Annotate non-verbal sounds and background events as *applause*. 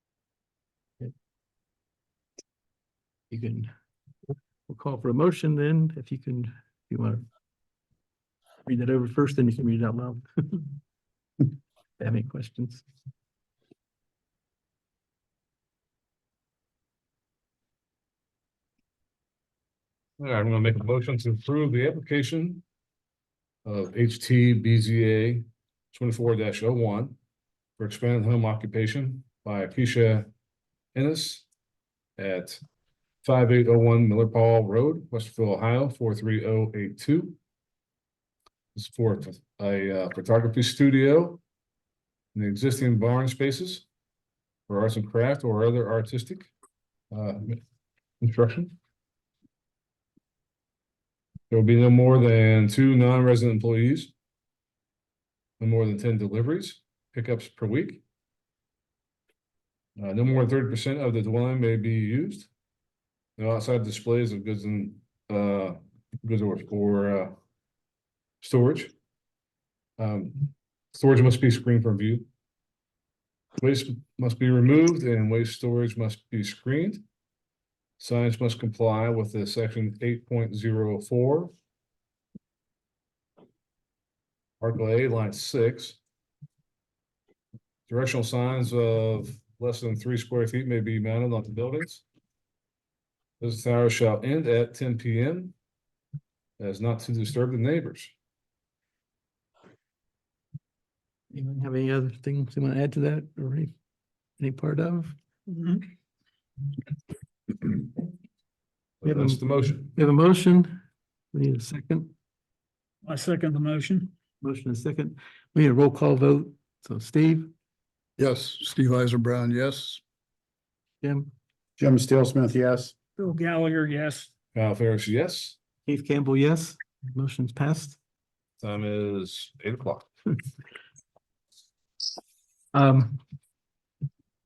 You can, we'll call for a motion then, if you can, if you want to read that over first, then you can read it out loud. *laughs* If you Have any questions? All right, I'm gonna make a motion to approve the application of HTBZA twenty-four oh one for expanded home occupation by Keisha Ennis at five eight oh one Miller Paul Road, Westerville, Ohio, four three oh eight two. It's for a uh, photography studio in the existing barn spaces for arts and craft or other artistic uh, instruction. There will be no more than two non-resident employees. No more than ten deliveries, pickups per week. Uh, no more than thirty percent of the dwelling may be used. No outside displays of goods and, uh, goods or, or, uh, storage. Um, storage must be screened from view. Waste must be removed and waste storage must be screened. Signs must comply with the section eight point zero four. Article A, line six. Directional signs of less than three square feet may be mounted on the buildings. Business hours shall end at ten P M. As not to disturb the neighbors. Anyone have any other things they want to add to that or any, any part of? Yeah, That's but- the motion. We have a motion. We need a second. I second the motion. Motion and second. We need a roll call vote. So Steve, Yes, Steve Eisenbrown, yes. Jim, Jim Steele Smith, yes. Bill Gallagher, yes. Kyle Ferris, yes. Keith Campbell, yes. Motion's passed. Time is eight o'clock. Um.